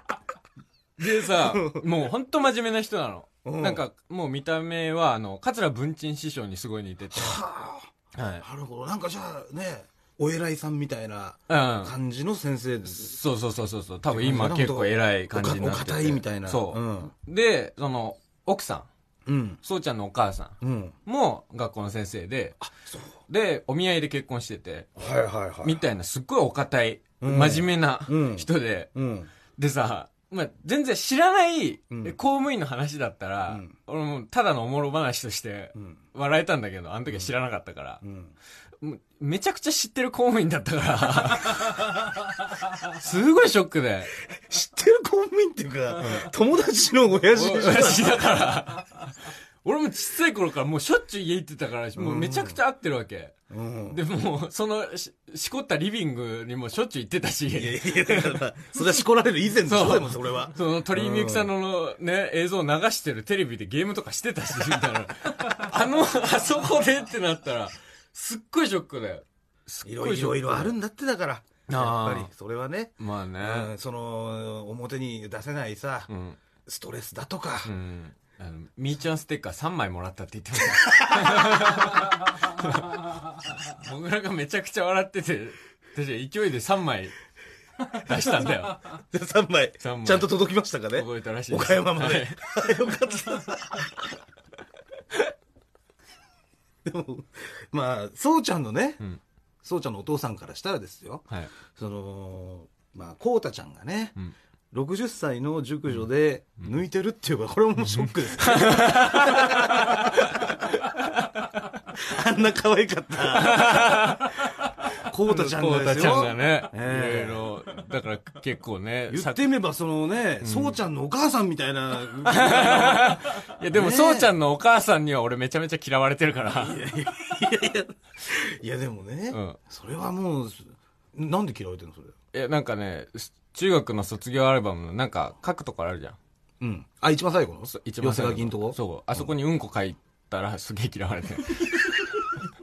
で さ、もうほんと真面目な人なの。うんなんか、もう見た目は、あの、桂文鎮師匠にすごい似てて。ははい。あなるほど。なんかじゃあね、お偉いさんみたいなうん。感じの先生です。そうそうそうそうそう。多分今結構偉い感じになってて。お堅いみたいな。そう。うん。で、その、奥さん、うん。そうちゃんのお母さうん。んも学校の先生で、そう。で、お見合いで結婚してて、はいはいはい。みたいな、すっごいお堅い、うん真面目なうん人で、うん。でさ、まあ、全然知らないうん公務員の話だったら、うん俺もただのおもろ話としてうん。笑えたんだけど、あの時は知らなかったからう、ん。もうめちゃくちゃ知ってる公務員だったから、 すごいショックで、知ってる公務員っていうか、友達の親父じゃん親父だから、俺も小さい頃からもうしょっちゅう家行ってたから、もうめちゃくちゃ会ってるわけ。うん。でも、そのし、しこったリビングにもしょっちゅう行ってたいやし、いや、だから、それはしこられる以前でしそょ、うでもそれは。その鳥居みゆきさんのね、映像を流してるテレビでゲームとかしてたし、みたい な。あの、あそこでってなったら、すっごいショックだよ。すいっろごいいショッろク。いろあるんだってだから。あやーっぱり、それはね。まあうねん。その、表に出せないさう、ん。ストレスだとか。うん。あの、みーちゃんステッカー3枚もらったって言ってま した。僕らがめちゃくちゃ笑ってて、私は勢いで3枚出したんだ よ。 3枚。ち三枚ゃんと届きましたかね。覚えたらしいです岡山まはでい。よかった。でも、まあ、そうちゃんのねうん、そうちゃんのお父さんからしたらですよ。はい。その、まあ、こうたちゃんがねう、ん。 60歳の熟女で抜いてるっていうか、これももうショックです。 あんな可愛かった。こうたちゃんこがうでたすちゃんがよ。ね、えいえろいろ、だから結構ね、言さってみれば、そのね、そうちゃんのお母さんみたいな。 いやでも、ねえそうちゃんのお母さんには俺めちゃめちゃ嫌われてるから、いや、でもね、うんそれはもう、なんで嫌われてるのそれ。いやなんかね、中学の卒業アルバムのなんか書くとこあるじゃん。うん。あ、一番最後のそう一番最後寄せ書きのとこそう。あそこにうんこ書いたらすげえ嫌われてる。